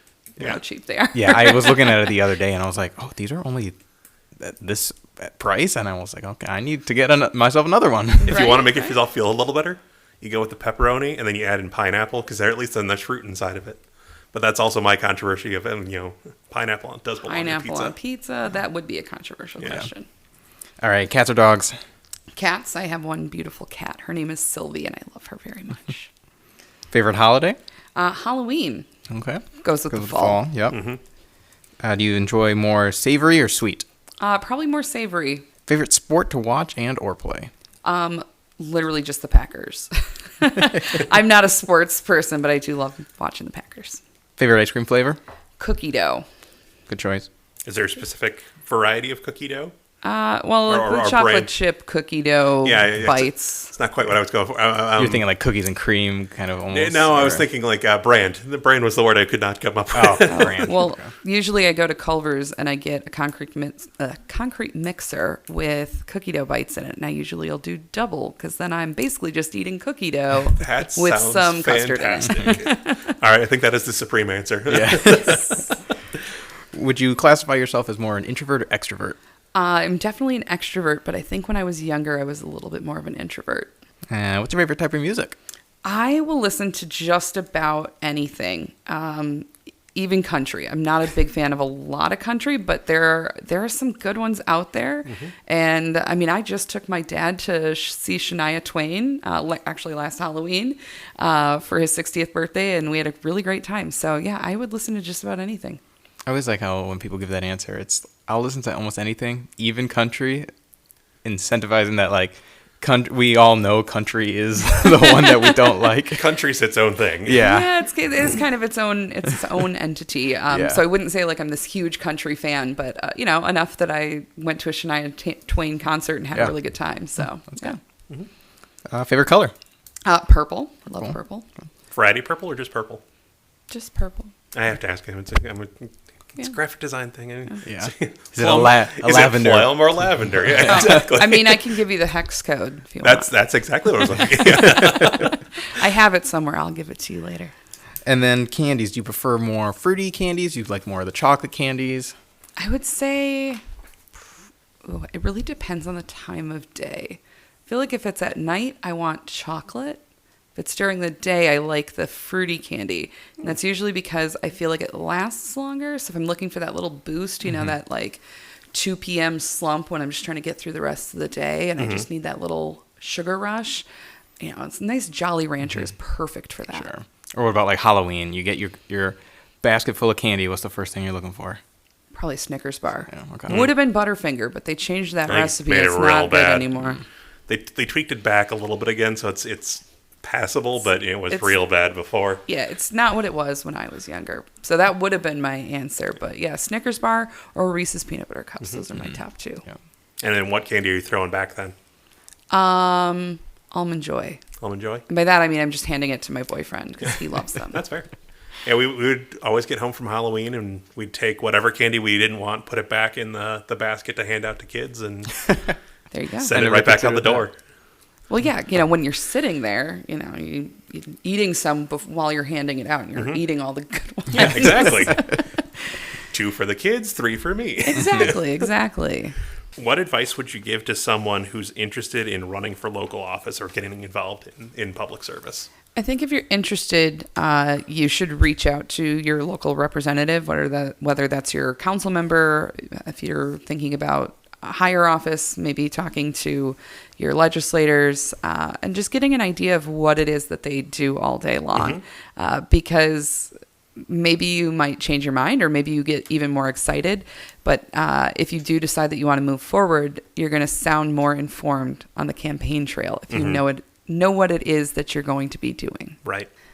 Yeah. how cheap they are. yeah. I was looking at it the other day and I was like, oh, these are only at this price, and I was like, okay, I need to get an- myself another one. If Right, you want to make right. yourself feel a little better, you go with the pepperoni and then you add in pineapple because at least then there's fruit inside of it. But that's also my controversy of um, you know pineapple does belong in Pineapple pizza. on pizza. That would be a controversial Yeah. question. All right, cats or dogs? Cats. I have one beautiful cat. Her name is Sylvie, and I love her very much. Favorite holiday? Uh, Halloween Okay. goes with Goes the with fall. Yep. Mm-hmm. Uh, do you enjoy more savory or sweet? Uh, probably more savory. Favorite sport to watch and or play? Um, literally just the Packers. I'm not a sports person, but I do love watching the Packers. Favorite ice cream flavor? Cookie dough. Good choice. Is there a specific variety of cookie dough? Uh, well, Or- or- the or chocolate bread. chip cookie dough Yeah, yeah, yeah. bites. It's not quite what I was going for. Uh, um, You're thinking like cookies and cream, kind of eh, almost. no, I was or- thinking like uh, brand. The brand was the word I could not come up with. Oh, brand. Well, Okay. usually I go to Culver's and I get a concrete mix, a concrete mixer with cookie dough bites in it, and I usually will do double because then I'm basically just eating cookie dough That with sounds some custard in it. fantastic. All right, I think that is the supreme answer. would you classify yourself as more an introvert or extrovert? Uh, I'm definitely an extrovert, but I think when I was younger, I was a little bit more of an introvert. Uh, what's your favorite type of music? I will listen to just about anything, um, even country. I'm not a big fan of a lot of country, but there are, there are some good ones out there. And I mean, I just took my dad to sh- see Shania Twain, uh, le- actually last Halloween, uh, for his 60th birthday, and we had a really great time. So yeah, I would listen to just about anything. I always like how when people give that answer, it's I'll listen to almost anything, even country, incentivizing that like, country, we all know country is the one that we don't like. Country's its own thing. Yeah. yeah, it's it is kind of its own it's its own entity. Um, Yeah. So I wouldn't say like I'm this huge country fan, but uh, you know enough that I went to a Shania T- Twain concert and had Yeah. a really good time. So yeah, Uh, favorite color? uh, purple. I love purple. Variety purple or just purple? Just purple. I have to ask him. It's a, I'm a, it's Yeah. a graphic design thing. Yeah. Is it a Flum- la- a is lavender? It phloem or lavender? Yeah, exactly. I mean, I can give you the hex code if you that's want. that's exactly what I was like. Yeah. I have it somewhere. I'll give it to you later. And then candies. Do you prefer more fruity candies? You like more of the chocolate candies? I would say ooh, it really depends on the time of day. I feel like if it's at night, I want chocolate. If it's during the day, I like the fruity candy. And that's usually because I feel like it lasts longer. So if I'm looking for that little boost, you Mm-hmm. know, that like 2 p.m. slump when I'm just trying to get through the rest of the day and I just Mm-hmm. need that little sugar rush, you know, it's nice Jolly Rancher is Mm-hmm. perfect for that. Sure. Or what about like Halloween? You get your your basket full of candy. What's the first thing you're looking for? Probably Snickers bar. Yeah, okay. Would have been Butterfinger, but they changed that They recipe. made it It's real not good bad. anymore. they they tweaked it back a little bit again, so it's it's passable, but it was It's- real bad before. Yeah, it's not what it was when I was younger. So that would have been my answer. But yeah, Snickers bar or Reese's peanut butter cups. Mm-hmm, Those are my top two. Yeah. And then what candy are you throwing back then? Um, almond joy. Almond Joy. And by that I mean I'm just handing it to my boyfriend because he loves them. That's fair. Yeah, we, we would always get home from Halloween and we'd take whatever candy we didn't want, put it back in the, the basket to hand out to kids, and There you go. send I it never right back out the considered door. that. Well, yeah, you know when you're sitting there, you know you you're eating some bef- while you're handing it out, and you're eating all the good ones. Mm-hmm. Yeah, exactly. Two for the kids, three for me. Exactly. Exactly. What advice would you give to someone who's interested in running for local office or getting involved in, in public service? I think if you're interested, uh, you should reach out to your local representative, whether that whether that's your council member, if you're thinking about a higher office, maybe talking to your legislators, uh, and just getting an idea of what it is that they do all day long, uh, because maybe you might change your mind or maybe you get even more excited but uh, if you do decide that you want to move forward you're going to sound more informed on the campaign trail if you know it know what it is that you're going to be doing Right.